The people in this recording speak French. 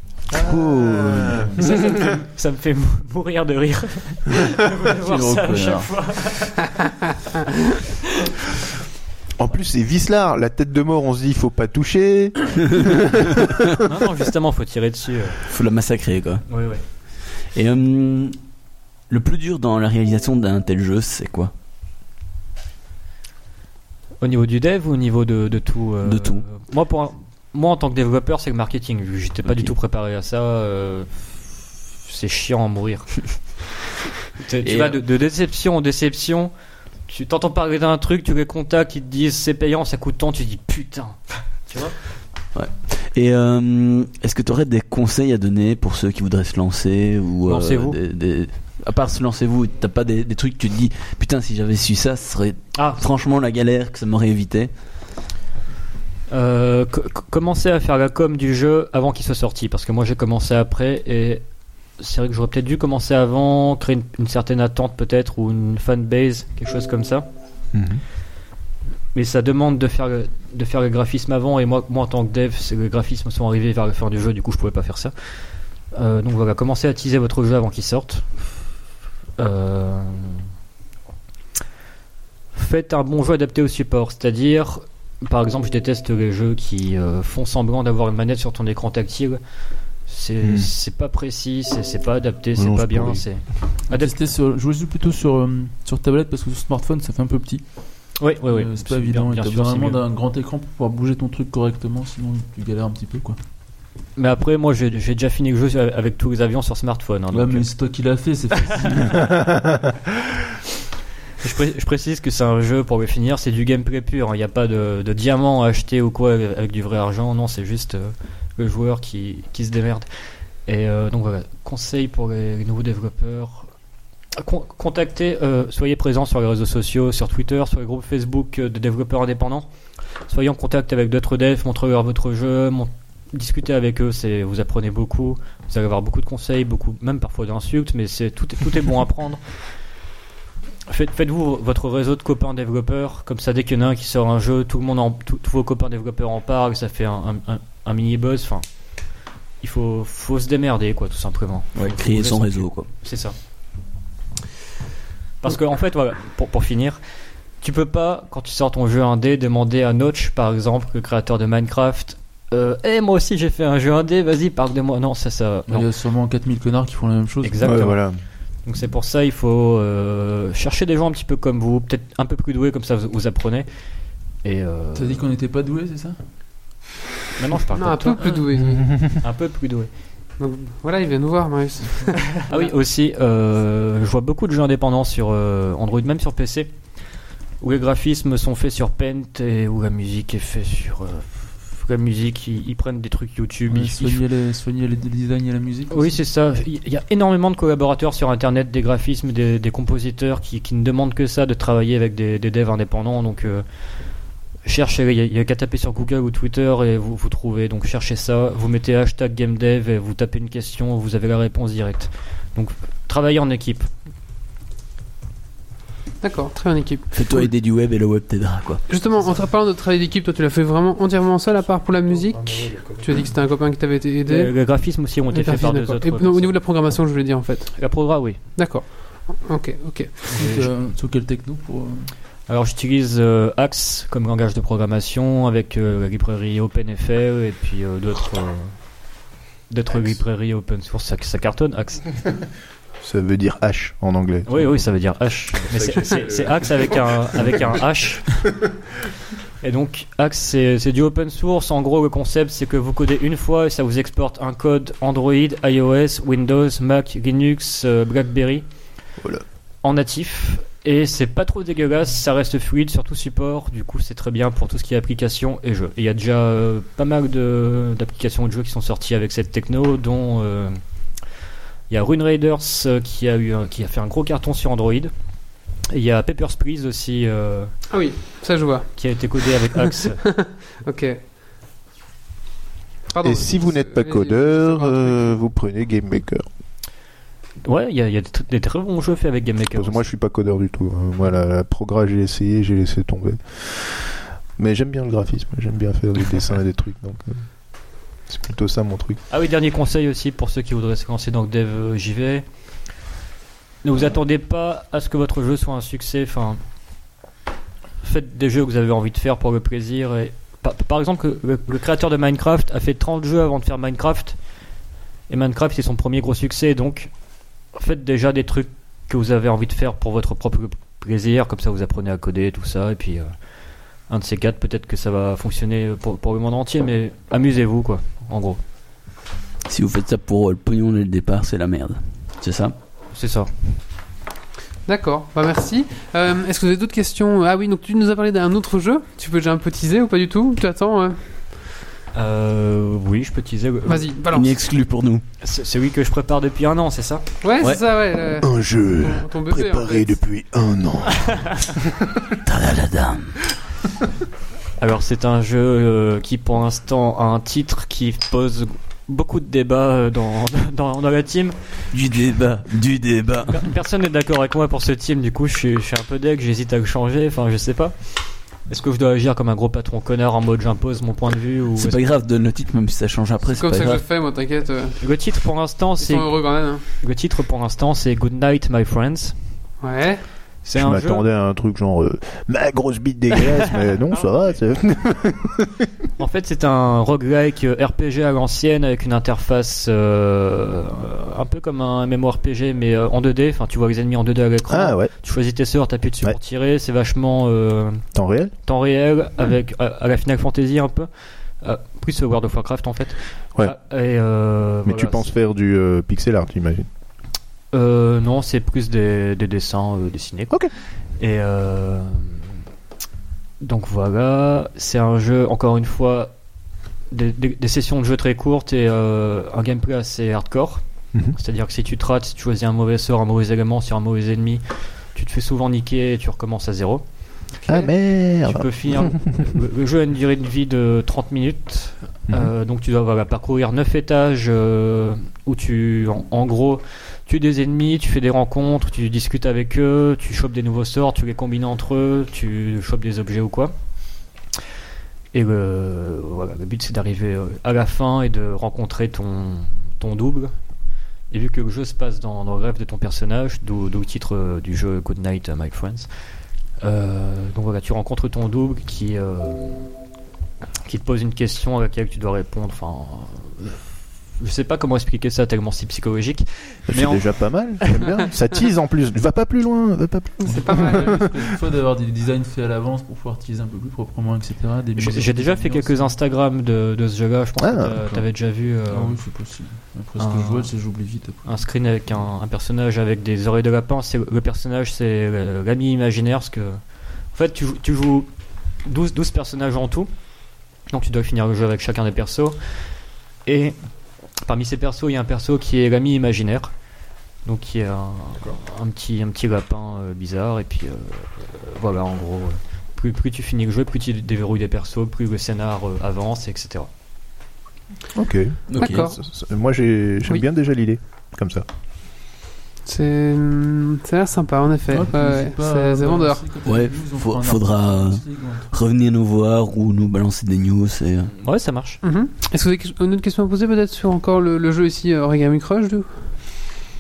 Cool. Ça, ça me fait, ça me fait mou- mourir de rire. De voir Quel ça à repère. chaque fois. En plus, c'est Vislar, la tête de mort, on se dit, faut pas toucher. Non, non, justement, faut tirer dessus. euh. Faut la massacrer quoi. Ouais, ouais. Et hum, le plus dur dans la réalisation d'un tel jeu, c'est quoi Au niveau du dev ou au niveau de, de tout euh, De tout. euh, Moi, pour un- moi, en tant que développeur, c'est le marketing. J'étais pas du Ok. tout préparé à ça. euh, C'est chiant à mourir. tu tu Et, vas euh, de, de déception en déception. Tu t'entends parler d'un truc, tu les contacts, ils te disent c'est payant, ça coûte tant, tu dis putain. tu vois Et hum, est-ce que tu aurais des conseils à donner pour ceux qui voudraient se lancer ou euh, Lancez-vous. des- des- à part se lancez-vous, t'as pas des, des trucs que tu te dis putain si j'avais su ça, ce serait Ah, franchement la galère que ça m'aurait évité. Euh, co- co- commencer à faire la com du jeu avant qu'il soit sorti, parce que moi j'ai commencé après et c'est vrai que j'aurais peut-être dû commencer avant, créer une, une certaine attente peut-être ou une fanbase, quelque chose comme ça. Mais ça demande de faire le, de faire le graphisme avant et moi, moi en tant que dev, c'est- les graphismes sont arrivés vers la fin du jeu, du coup je pouvais pas faire ça. Euh, donc voilà, commencez à teaser votre jeu avant qu'il sorte. Euh, Faites un bon jeu adapté au support, c'est-à-dire par exemple, je déteste les jeux qui euh, font semblant d'avoir une manette sur ton écran tactile. C'est Hmm. c'est pas précis, c'est- c'est pas adapté, c'est Non, pas c'est bien. pourri. c'est À tester sur, je joue plutôt sur, euh, sur tablette parce que sur smartphone ça fait un peu petit. Oui, oui, oui. Euh, c'est bien- pas évident. bien et T'as sûr, c'est besoin vraiment mieux. d'un grand écran pour pouvoir bouger ton truc correctement, sinon tu galères un petit peu quoi. Mais après, moi, j'ai j'ai déjà fini le jeu sur- avec tous les avions sur smartphone. hein, Ouais, donc, mais euh, c'est toi qui l'as fait, c'est facile. je, pré- je précise que c'est un jeu pour le finir, c'est du gameplay pur. Il n'y a pas de, de diamant à acheter ou quoi avec du vrai argent. Non, c'est juste euh, le joueur qui, qui se démerde. Et euh, donc voilà, conseil pour les, les nouveaux développeurs. Con- contactez, euh, soyez présents sur les réseaux sociaux, sur Twitter, sur les groupes Facebook euh, de développeurs indépendants. Soyez en contact avec d'autres devs, montrez-leur votre jeu, mon- discutez avec eux, c'est vous apprenez beaucoup, vous allez avoir beaucoup de conseils, beaucoup, même parfois d'insultes, mais c'est tout, est- tout est bon à prendre. Faites- Faites-vous votre réseau de copains développeurs, comme ça dès qu'il y en a un qui sort un jeu, tout le monde en- tout- tous vos copains développeurs en parlent, ça fait un, un- un- un mini buzz. Enfin, il faut, faut se démerder quoi, tout simplement. Ouais, Faut- créer faut son laisser- réseau quoi. c'est ça. Parce que en fait, voilà, pour, pour finir, tu peux pas, quand tu sors ton jeu indé, demander à Notch, par exemple, le créateur de Minecraft, euh, Eh, moi aussi j'ai fait un jeu indé, vas-y, parle de moi. Non, ça, ça. Il non. y a sûrement 4000 connards qui font la même chose. Exactement. Ouais, Euh, voilà. Donc c'est pour ça il faut euh, chercher des gens un petit peu comme vous, peut-être un peu plus doués, comme ça vous, vous apprenez. Et euh, T'as dit qu'on n'était pas doué, c'est ça maintenant je parle Non, un de toi. peu plus doué. oui. un peu plus doué. Donc, voilà, il vient nous voir, Marius. Ah oui, aussi, euh, je vois beaucoup de jeux indépendants sur euh, Android, même sur PC, où les graphismes sont faits sur Paint et où la musique est faite sur. euh, la musique, ils, ils prennent des trucs YouTube. Ouais, ils- ils- Soigner Euh, les, soigner les designs et la musique. Oui, c'est ça. Il y- il y a énormément de collaborateurs sur Internet, des graphismes, des, des compositeurs qui, qui ne demandent que ça, de travailler avec des, des devs indépendants. Donc, euh, cherchez, il y a- il y a, qu'à taper sur Google ou Twitter et vous, vous trouvez. Donc, cherchez ça, vous mettez hashtag GameDev et vous tapez une question, vous avez la réponse directe. Donc, travaillez en équipe. D'accord, très bonne équipe. Fais-toi aider du web et le web t'aidera quoi. Justement, en te parlant de travail d'équipe, toi tu l'as fait vraiment entièrement seul à part pour la musique. Tu as dit que c'était un copain qui t'avait été Les, aidé. les graphismes aussi ont été Les faits par graphismes, deux d'accord. autres. euh, Et non, au niveau de la programmation, je voulais dire en fait. La programme, oui. D'accord. Ok, ok. Donc, euh, Sur quel techno pour. euh, Alors j'utilise euh, Axe comme langage de programmation avec euh, la librairie OpenFL et puis euh, d'autres euh, d'autres librairies open source. Ça, ça cartonne Axe. Ça veut dire H en anglais. Oui oui ça veut dire H. Mais c'est- ça que j'ai fait c'est le- c'est Axe avec un avec un H. Et donc Axe c'est c'est du open source. En gros le concept c'est que vous codez une fois et ça vous exporte un code Android, iOS, Windows, Mac, Linux, euh, BlackBerry Voilà. en natif. Et c'est pas trop dégueulasse, ça reste fluide sur tout support, du coup c'est très bien pour tout ce qui est application et jeu. Et il y a déjà euh, pas mal de- d'applications de, jeux qui sont sorties avec cette techno, dont euh, il y a Rune Raiders euh, qui, a eu un- qui a fait un gros carton sur Android. Et il y a Papers, Please aussi euh, Ah oui, ça je vois. qui a été codé avec Axe. Ok. Pardon. Et si vous n'êtes pas Vas-y, codeur, vas-y, vas-y. euh, vous prenez Game Maker. ouais, il y a, il y a des, tr- des très bons jeux faits avec Game Maker. Parce que moi, je suis pas codeur du tout. hein. Moi, la, la progra, j'ai essayé, j'ai laissé tomber. Mais j'aime bien le graphisme, j'aime bien faire des dessins et des trucs. Donc, euh, c'est plutôt ça mon truc. Ah oui, dernier conseil aussi pour ceux qui voudraient se lancer dans le dev euh, JV. Ne vous attendez pas à ce que votre jeu soit un succès. Enfin, faites des jeux que vous avez envie de faire pour le plaisir. Et par, par exemple, que le, le créateur de Minecraft a fait 30 jeux avant de faire Minecraft. Et Minecraft, c'est son premier gros succès. Donc, faites déjà des trucs que vous avez envie de faire pour votre propre plaisir. Comme ça, vous apprenez à coder, tout ça. Et puis, euh, un de ces quatre, peut-être que ça va fonctionner pour, pour le monde entier. Mais amusez-vous, quoi, en gros. Si vous faites ça pour euh, le pognon dès le départ, c'est la merde. C'est ça C'est ça. D'accord, bah merci. Euh, Est-ce que vous avez d'autres questions Ah oui, donc tu nous as parlé d'un autre jeu. Tu peux déjà un peu teaser ou pas du tout Tu attends euh Euh, oui, je peux teaser. Vas-y, balance. Une exclue pour nous. C'est celui que je prépare depuis un an, c'est ça Ouais, Ouais. c'est ça, ouais. le- Un jeu ton- ton bébé, en fait. depuis un an. Tadadadam. Alors, c'est un jeu euh, qui, pour l'instant, a un titre qui pose beaucoup de débats euh, dans, dans, dans la team. Du débat, du débat. Per- Personne n'est d'accord avec moi pour ce team, du coup, je suis, je suis un peu deg, j'hésite à le changer, enfin, je sais pas. Est-ce que je dois agir comme un gros patron connard en mode j'impose mon point de vue ou C'est est-ce pas grave, donne le titre, même si ça change après, c'est Comme pas ça que je grave. fais, moi, t'inquiète. euh, que- Le titre pour l'instant, Ils c'est sont heureux quand même. le titre pour l'instant, c'est Good Night My Friends. hein. Ouais. C'est Je un jeu. Ah, m'attendais à un truc genre euh, ma grosse bite dégueulasse, mais non, ça va. c'est- En fait, c'est un roguelike euh, RPG à l'ancienne avec une interface euh, un peu comme un MMORPG mais euh, en 2D. Enfin, tu vois les ennemis en 2D à l'écran. Ah ouais, Tu choisis tes sorts, t'appuies dessus Ouais. pour tirer. C'est vachement euh, temps réel temps réel avec à, à la Final Fantasy un peu. Euh, plus euh, World of Warcraft en fait. Ouais. Ah, et, euh, Mais voilà, tu penses faire du euh, pixel art, j'imagine. c'est- euh, Non, c'est plus des, des dessins euh, dessinés. quoi. Ok. Et euh, donc voilà, c'est un jeu, encore une fois, des, des- des sessions de jeu très courtes et euh, un gameplay assez hardcore. Mhm. C'est-à-dire que si tu te rates, si tu choisis un mauvais sort, un mauvais élément sur un mauvais ennemi, tu te fais souvent niquer et tu recommences à zéro. Ah Tu merde peux finir. le, le jeu a une durée de vie de 30 minutes. Mhm. Euh, donc tu dois voilà, parcourir 9 étages euh, où tu, en, en gros, tu es des ennemis, tu fais des rencontres, tu discutes avec eux, tu chopes des nouveaux sorts, tu les combines entre eux, tu chopes des objets ou quoi. Et le, voilà, le but c'est d'arriver euh, à la fin et de rencontrer ton, ton double. Et vu que le jeu se passe dans, dans le rêve de ton personnage, d'où d'où le titre euh, du jeu Good Night My Friends, euh, donc voilà, tu rencontres ton double qui, euh, qui te pose une question à laquelle tu dois répondre. Enfin, euh, je sais pas comment expliquer ça tellement c'est psychologique. mais C'est en- déjà pas mal, j'aime bien. Ça tease en plus. Va pas plus loin, va pas plus loin. C'est pas mal. hein, Une fois d'avoir des designs faits à l'avance pour pouvoir utiliser un peu plus proprement, etc. des J'ai musiques, j'ai déjà des fait ambiances. quelques Instagram de, de ce jeu-là. Je pense Ah, que t'as- d'accord. t'avais déjà vu euh, Ah oui, c'est possible. Après, ce que un- je vois, c'est que j'oublie vite après. un screen avec un, un personnage avec des oreilles de lapin. C'est le personnage, c'est euh, l'ami imaginaire. Parce que, en fait, tu, joues- tu joues 12, 12 personnages en tout. Donc tu dois finir le jeu avec chacun des persos. Et parmi ces persos, il y a un perso qui est l'ami imaginaire. Donc qui est un, un petit, un petit lapin euh, bizarre. Et puis euh, euh, voilà, en gros. euh, Plus, plus tu finis le jeu, plus tu déverrouilles des persos, plus le scénar euh, avance, etc. Ok. D'accord. Ça- ça- Moi, j'ai- j'aime Oui. bien déjà l'idée, comme ça. C'est. Ça a l'air sympa, en effet. Ah, Ouais, ouais, n'hésite pas à c'est c'est vendeur. balancer quand t'as Ouais, des news, on faut- fera un faudra- article ou un truc. Revenez nous voir ou nous balancer des news. Et... euh, Ouais, ça marche. Mhm. Est-ce que vous avez une autre question à poser peut-être sur encore le, le jeu ici, euh, Origami Crush du coup Ah